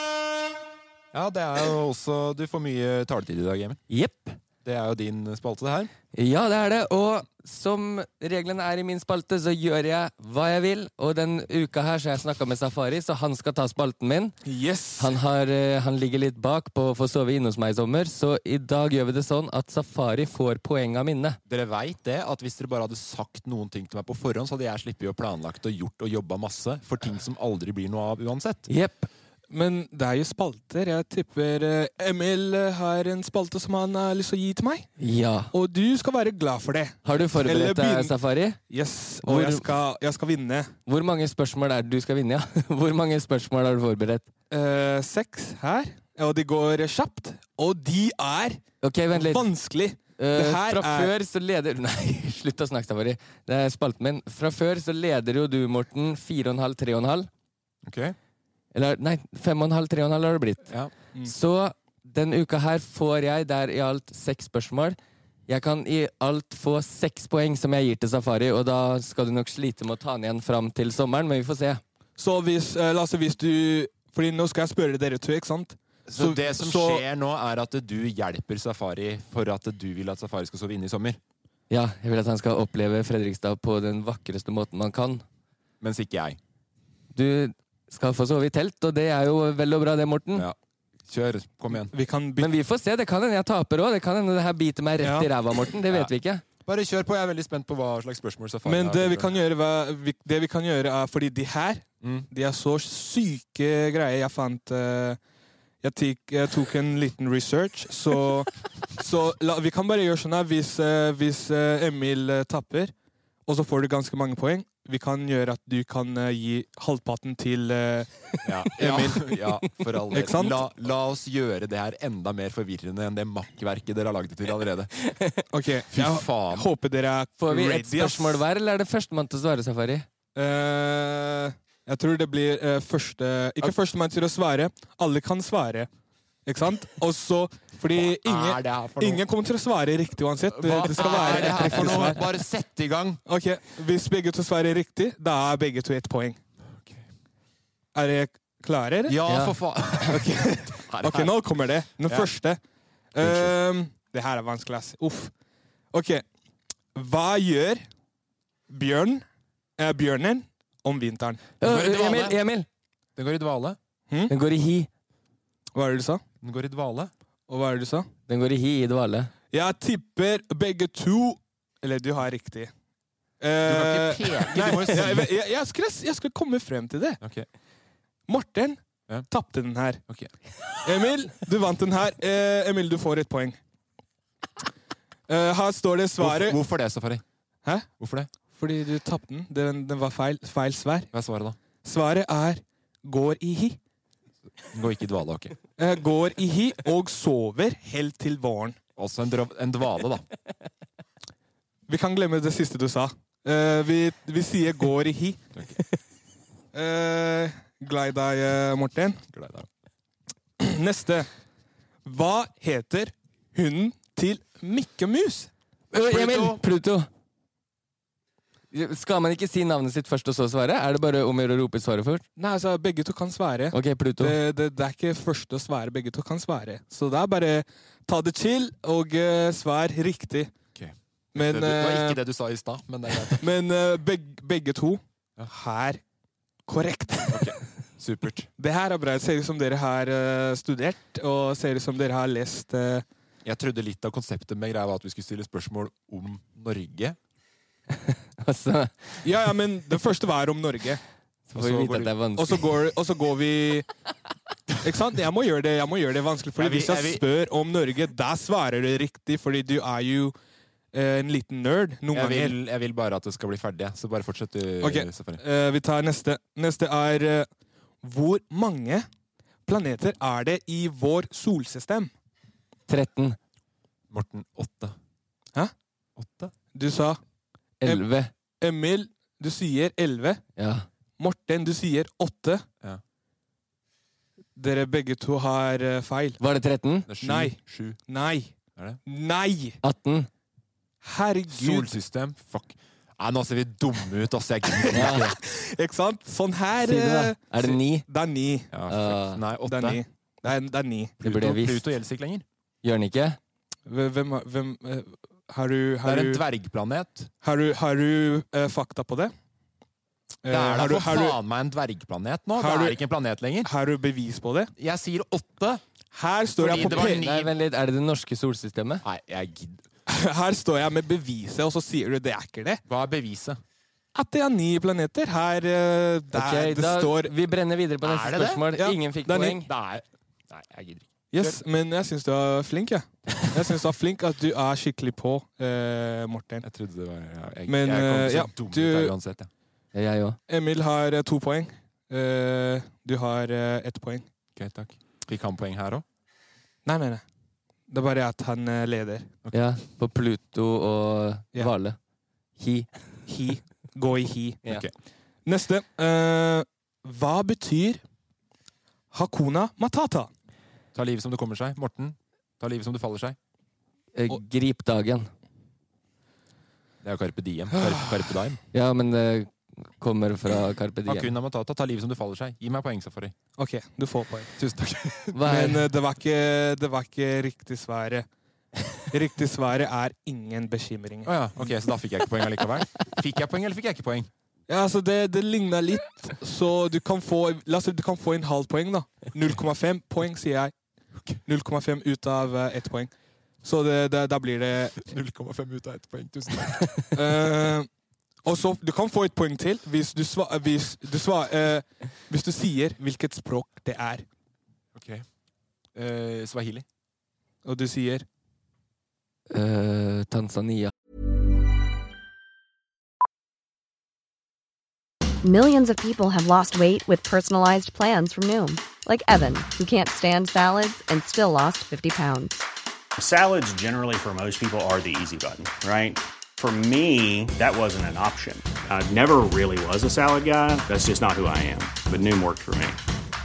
Ja, det er jo også Du får mye taletid i dag, Emil. Jepp. Det er jo din spalte, det her. Ja, det er det. Og som reglene er i min spalte, så gjør jeg hva jeg vil. Og den uka her så har jeg snakka med Safari, så han skal ta spalten min. Yes! Han, har, eh, han ligger litt bak på å få sove inne hos meg i sommer, så i dag gjør vi det sånn at Safari får poeng av minne. Dere veit det, at hvis dere bare hadde sagt noen ting til meg på forhånd, så hadde jeg sluppet å planlagt og gjort og jobba masse for ting som aldri blir noe av uansett. Jepp. Men det er jo spalter. Jeg tipper eh, Emil eh, har en spalte som han har lyst til å gi til meg. Ja. Og du skal være glad for det. Har du Eller forberedt deg, begynn- Safari? Yes, Og Hvor- jeg skal, jeg skal vinne. Hvor mange spørsmål er det du skal vinne, ja? Hvor mange spørsmål har du forberedt? Eh, seks her, og de går eh, kjapt. Og de er Ok, vent litt. vanskelig. Eh, det her fra er- før så leder Nei, slutt å snakke, Safari. Det er spalten min. Fra før så leder jo du, Morten, fire og en halv, tre og en halv. Ok. Eller nei, fem og en halv, tre og en halv har det blitt. Ja. Så den uka her får jeg der i alt seks spørsmål. Jeg kan i alt få seks poeng som jeg gir til Safari, og da skal du nok slite med å ta den igjen fram til sommeren, men vi får se. Så hvis, eh, Lasse, hvis du Fordi nå skal jeg spørre dere to, ikke sant? Så Så- det som så- skjer nå, er at du hjelper Safari for at du vil at Safari skal sove inne i sommer. Ja, jeg vil at han skal oppleve Fredrikstad på den vakreste måten man kan. Mens ikke jeg. Du skal få sove i telt, og det er jo vel og bra, det, Mm. Morten. Ja. Kjør. Kom igjen. Vi kan bytte Men vi får se. Det kan hende jeg taper òg. Det kan hende det her biter meg rett Ja. i ræva, Morten. Det vet vi ikke. Bare kjør på. Jeg er veldig spent på hva slags spørsmål Safari Men har. det Mm. vi kan gjøre, hva- vi- det vi kan gjøre er Fordi de her, de er så syke greier. Jeg fant eh, jeg, tik- jeg tok en liten research, så, så la, vi kan bare gjøre sånn her hvis, eh, hvis eh, Emil eh, tapper, og så får du ganske mange poeng. Vi kan gjøre at du kan eh, gi halvparten til eh, Ja, Emil. Ja, for all del. Ikke sant? La, la oss gjøre det her enda mer forvirrende enn det makkverket dere har lagd det til allerede. OK, Fy jeg faen. håper dere er Får vi ett ready, ass. spørsmål hver, eller er det førstemann til å svare, Safari? Eh, jeg tror det blir eh, første Ikke førstemann til å svare. Alle kan svare. Ikke sant? Og så Fordi er ingen, det her for noe? ingen kommer til å svare riktig uansett. Det, det skal være et her riktig svar. Bare sett i gang! Ok, Hvis begge to svarer riktig, da er begge to ett poeng. Er dere klare, eller? Ja, Ja. for faen! Ok, nå kommer det. Den Ja. første. Um, det her er vanskelig, ass. Uff. Ok. Hva gjør bjørn, eh, bjørnen om vinteren? Øh, i dvale. Mm? Emil! Emil! Den går i dvale. Den går i hi. Hva er det du sa? Den går i dvale. Og hva er det du sa? Den går i hi i dvale. Jeg tipper begge to Eller du har riktig. Eh, Du må jo si- jeg, jeg, jeg, skulle, jeg skulle komme frem til det. Ok. Morten Ja. tapte den her. Ok. Emil, du vant den her. Eh, Emil, du får et poeng. Eh, her står det Hvorfor, svaret hvorfor det, Safari? Hæ? Hvorfor det? Fordi du tapte den. den. Den var feil, feil svar. Hva er svaret, da? Svaret er går i hi. Den går ikke i dvale. ok. Eh, går i hi og sover helt til våren. Altså en, dra- en dvale, da. Vi kan glemme det siste du sa. Eh, vi, vi sier 'går i hi'. Eh, glad i deg, eh, Morten. Glad i deg. Neste. Hva heter hunden til Mikke Mus? Øh, Emil! Pluto! Skal man ikke si navnet sitt først og så svare? Er det bare om å gjøre å rope svaret først? Nei, altså, begge to kan svare. Ok, Pluto. Det, det, det er ikke første å svare. Begge to kan svare. Så det er bare ta det chill og eh, svar riktig. Ok. Men, Det, det var eh, ikke det du sa i stad, men det er greit. men eh, beg, begge to her korrekt. Supert. Det her er bra. Det ser ut som dere har eh, studert, og ser ut som dere har lest eh, Jeg trodde litt av konseptet med greia var at vi skulle stille spørsmål om Norge. Altså, Ja, ja, men det første var om Norge. så får vi vite at det er Og så vanskelig. går, og så går vi Ikke sant? Jeg må gjøre det, jeg må gjøre det vanskelig. Fordi Er vi- Hvis jeg er vi- spør om Norge, da svarer du riktig, fordi du er jo eh, en liten nerd. Noen Jeg ganger. vil, jeg vil bare at det skal bli ferdig. Så bare fortsett, du, Ok. Safari. Eh, vi tar neste. Neste er eh, Hvor mange planeter er det i vår solsystem? 13, Morten, åtte. Hæ? Åtte? Du sa 11 Emil, du sier 11. Ja. Morten, du sier 8. Ja. Dere begge to har eh, feil. Var det 13? Det er sju. Nei. Sju. Nei. Er det? Nei! 18? Herregud. Solsystem. Fuck. Nei, nå ser vi dumme ut, ass. Jeg gidder ikke. Ikke sant? Sånn her Si det, da. eh, Er det 9? Det er ni. Ja, fuck. Nei, Uh, Det åtte. er ni. Det er, det er ni. Det burde Pluto, jeg visst. Pluto gjelder ikke lenger. Gjør den ikke? Hvem, hvem, hvem eh, Har du, Det har er en du, dvergplanet. har du, har du eh, fakta på det? Eh, Det er da har, du, for har, du, faen meg en dvergplanet nå. Det Har du- er ikke en planet lenger. har du bevis på det? Jeg sier åtte. Her Fordi står, jeg på det var pe- ni. Nei, vent litt. Er det det norske solsystemet? Nei, jeg gidder. her står jeg med beviset, og så sier du det er ikke det? Hva er beviset? At det er ni planeter. Her eh, der, Ok, det da, står vi brenner videre på neste det det? spørsmål. Ja, Ingen fikk det er ni. poeng. Det er Nei, jeg gidder ikke. Yes, men jeg syns du er flink, jeg. Jeg syns du er flink at du er skikkelig på, eh, Morten. Jeg trodde det var Jeg, jeg, Men, jeg kommer til å eh, se ja, dum ut du- her uansett. Ja. Ja, jeg òg. Emil har eh, to poeng. Eh, du har eh, ett poeng. Greit, takk. Fikk han poeng her òg? Nei, nei, nei. Det er bare at han eh, leder. Ja, på Pluto og Ja. Hvale. Hi. Hi. Gå i hi. Ja. Ok. Neste. Eh, hva betyr Hakuna Matata? Ta livet som det kommer seg. Morten, ta livet som det faller seg. Eh, Og- Grip dagen. Det er jo Carpe Diem. Carpe, carpe Diem. Ja, men det kommer fra Carpe Diem. Hakuna Matata, ta livet som det faller seg. Gi meg poeng, Safari. OK, du får poeng. Tusen takk. Hva Men er eh, det var ikke, det var ikke riktig svaret. Riktig svaret er ingen bekymringer. Å ja, ok, Så da fikk jeg ikke poeng allikevel. Fikk jeg poeng, eller fikk jeg ikke poeng? Ja, altså det, det ligna litt, så du kan få La oss si du kan få en halv poeng, da. 0,5 poeng, sier jeg. 0,5 ut av eh, ett poeng. Så det, det, da blir det 0,5 ut av ett poeng. Tusen takk. eh, Og så Du kan få et poeng til hvis du, sva, hvis, du sva, eh, hvis du sier hvilket språk det er. Ok. Eh, Swahili. Og du sier Eh, Tanzania? Millions of people have lost weight with personalized plans from Noom, like Evan, who can't stand salads and still lost 50 pounds. Salads, generally, for most people, are the easy button, right? For me, that wasn't an option. I never really was a salad guy. That's just not who I am. But Noom worked for me.